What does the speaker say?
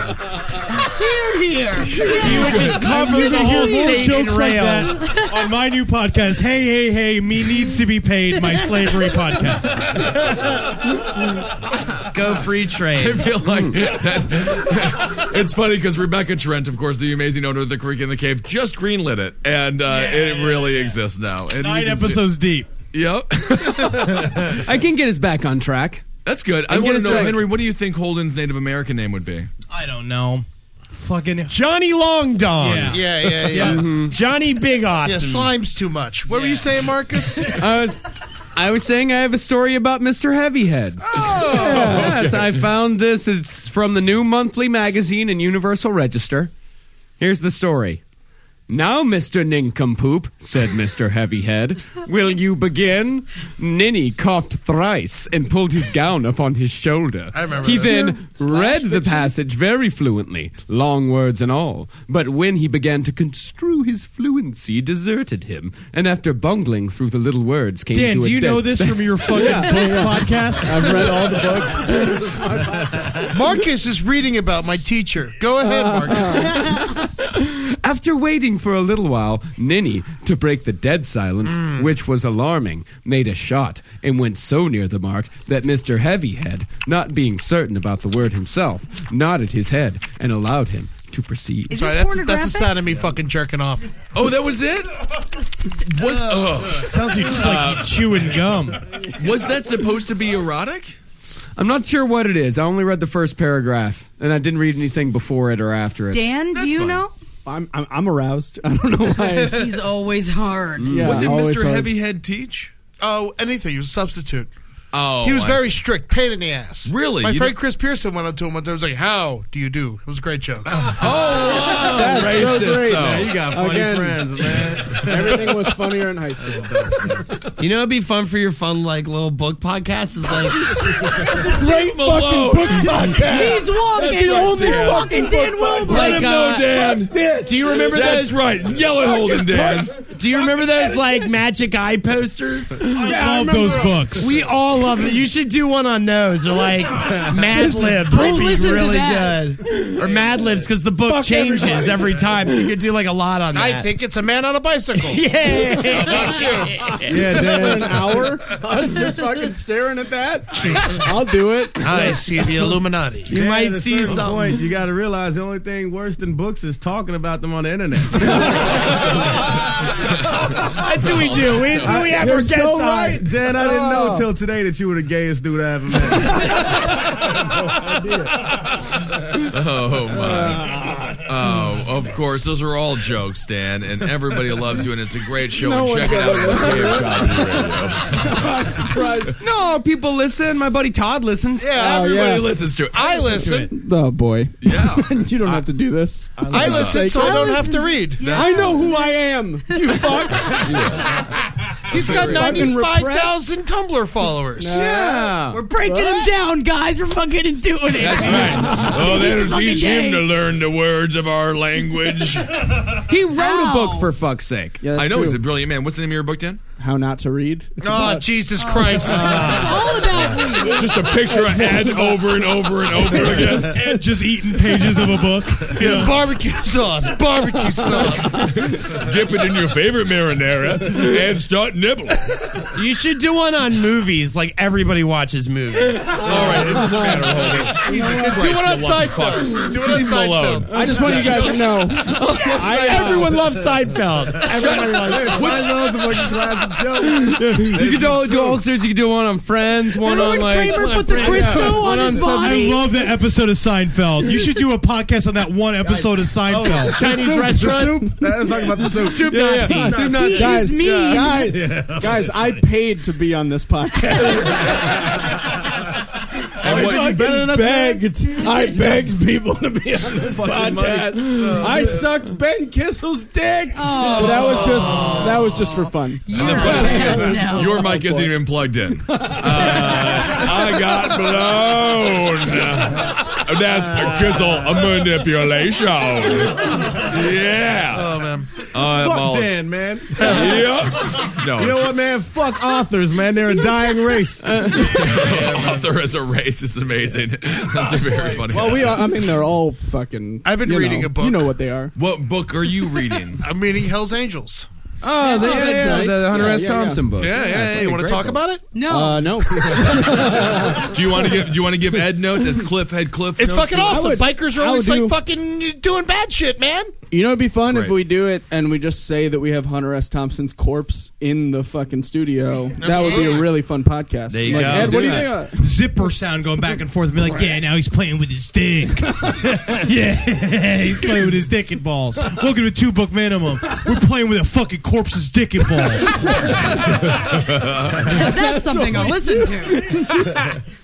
Here, here. You would just cover the whole more jokes like that on my new podcast. Hey, hey, hey! Me needs to be paid. My slavery podcast. Go free I train. feel like that- it's funny because Rebecca Trent, of course, the amazing owner of the Creek in the Cave, just greenlit it, and uh, it really exists now. And you Nine can see- episodes deep. Yep. I can get us back on track. That's good. I And want get to us know, back. Henry, what do you think Holden's Native American name would be? I don't know. Fucking Johnny Long Dong. Yeah. Yeah, yeah, yeah. Mm-hmm. Johnny Big Awesome. Yeah, slime's too much. What were you saying, Marcus? I was, I was saying I have a story about Mr. Heavyhead. yes, I found this. It's from the new monthly magazine and Universal Register. Here's the story. Now, Mr. Nincompoop, said Mr. Heavyhead, will you begin? Ninny coughed thrice and pulled his gown upon his shoulder. I remember he this. then read the passage very fluently, long words and all, but when he began to construe his fluency, deserted him, and after bungling through the little words came Dan, to a do you dead know this stand. from your fucking Yeah. book Yeah. podcast? I've read all the books. Marcus is reading about my teacher. Go ahead, Marcus. After waiting for a little while, Ninny, to break the dead silence, which was alarming, made a shot and went so near the mark that Mr. Heavyhead, not being certain about the word himself, nodded his head and allowed him to proceed. Sorry, that's, that's the sound of me fucking jerking off. Oh, that was it? Was, ugh. Sounds like just like Uh, chewing gum. Was that supposed to be erotic? I'm not sure what it is. I only read the first paragraph, and I didn't read anything before it or after it. Dan, do you know? I'm, I'm I'm aroused. I don't know why. He's always hard. Yeah, what did always Mr. hard. Heavyhead teach? Oh, anything. He was a substitute. Oh, he was I very see. strict, pain in the ass. Really? My You friend don't- Chris Pearson went up to him one time. and was like, "How do you do?" It was a great joke. Oh, That's so great. man. You got funny Again. friends, man. Everything was funnier in high school. You know, it'd be fun for your fun like little book podcast. Is like Great him alone. fucking book podcast. He's walking. That's right, only Dan. walking Dan Wilbur. Like, uh, Do you remember that? That's as- right. Yell at Holden, Dan. Do you remember those like magic eye posters? I love those books. We all love them. You should do one on those, or like Mad This is Libs. great. would be Listen to really that. good. Or Mad Libs because the book Fuck changes everybody. every time, so you could do like a lot on that. I think it's a man on a bicycle. Yeah. How about you? Yeah, an hour. I was just fucking staring at that. I'll do it. I see the Illuminati. You Dan, might at a see certain something. Point, you got to realize the only thing worse than books is talking about them on the internet. That's what we do. We, that's what we have You're our guests so on. right, Dan. I didn't know Oh. till today that you were the gayest dude I ever met. Oh my! Oh, of course, those are all jokes, Dan, and everybody loves you, and it's a great show. No and one's check it out. gonna on listen. CFW Radio. I'm surprised. No, people listen. My buddy Todd listens. Yeah. Oh, yeah. Everybody listens to it. I To listen. it. Oh boy. Yeah. you don't have to do this. I listen, so I don't have to read. Oh. I know who I am. You fuck. He's got Fucking repressed. 95,000 Tumblr followers. Yeah. We're breaking him down, guys. We're fucking and doing it. That's right. Oh, that'll fucking teach gay. him to learn the words of our language. He wrote a book for fuck's sake. Yeah, that's I know he's true. a brilliant man. What's the name of your book, Dan? How not to read? It's Oh, about- Jesus Christ. It's all about reading. Just a picture of Ed over and over and over again. Ed just eating pages of a book. Yeah, barbecue sauce. Barbecue sauce. Dip it in your favorite marinara and start nibbling. You should do one on movies. Like everybody watches movies. All right, it doesn't matter, Holden. Jesus Christ, Do it you on lucky fucker. Seinfeld. Do it on Leave him alone. Seinfeld. I just want you guys to know. I, uh, Everyone loves Seinfeld. Everyone loves. Seinfeld's a fucking classic show. You could do, do all sorts. You could do one on Friends, one Remember on when like Kramer put the Yeah. Crisco One on his some- body? I love that episode of Seinfeld. You should do a podcast on that one episode of Seinfeld. Chinese restaurant. Let's talk about the soup. Yeah, yeah. Soup Nazi. guys, me. guys, guys, I paid to be on this podcast. And what- I better than us, begged. I begged people to be on this Fucking podcast. Uh, I sucked Ben Kissel's dick. But that was just that was just for fun. And the funny thing is, No. uh, your mic Oh, isn't even plugged in. Uh, I got blown. That's a kizzle a manipulation. Yeah. Oh, man. I'm Fuck all- Dan, man. Yep. No. You know what, man? Fuck authors, man. They're a dying race. Author as a race is amazing. That's a very funny. Well, we are. I mean, they're all fucking. I've been you reading know, a book. You know what they are. What book are you reading? I'm reading Hell's Angels. Oh, the, Oh, yeah, that's yeah, nice. the Hunter Yeah, S. yeah, Thompson yeah. book. Yeah, yeah, yeah. You want to talk about it? No. Uh, no. Do you want to give? Do you want to give Ed notes as Cliff head Cliff? It's notes? fucking awesome. would- Bikers are I always would like do- fucking doing bad shit, man. You know, it'd be fun if we do it and we just say that we have Hunter S. Thompson's corpse in the fucking studio. that would be a Absolutely. really fun podcast. There you Like, go. Ed, what do you think? of- Zipper sound going back and forth. Be like, yeah, now he's playing with his dick. yeah, he's playing with his dick and balls. Welcome to two book minimum. We're playing with a fucking corpse's dick and balls. That's something I'll listen to.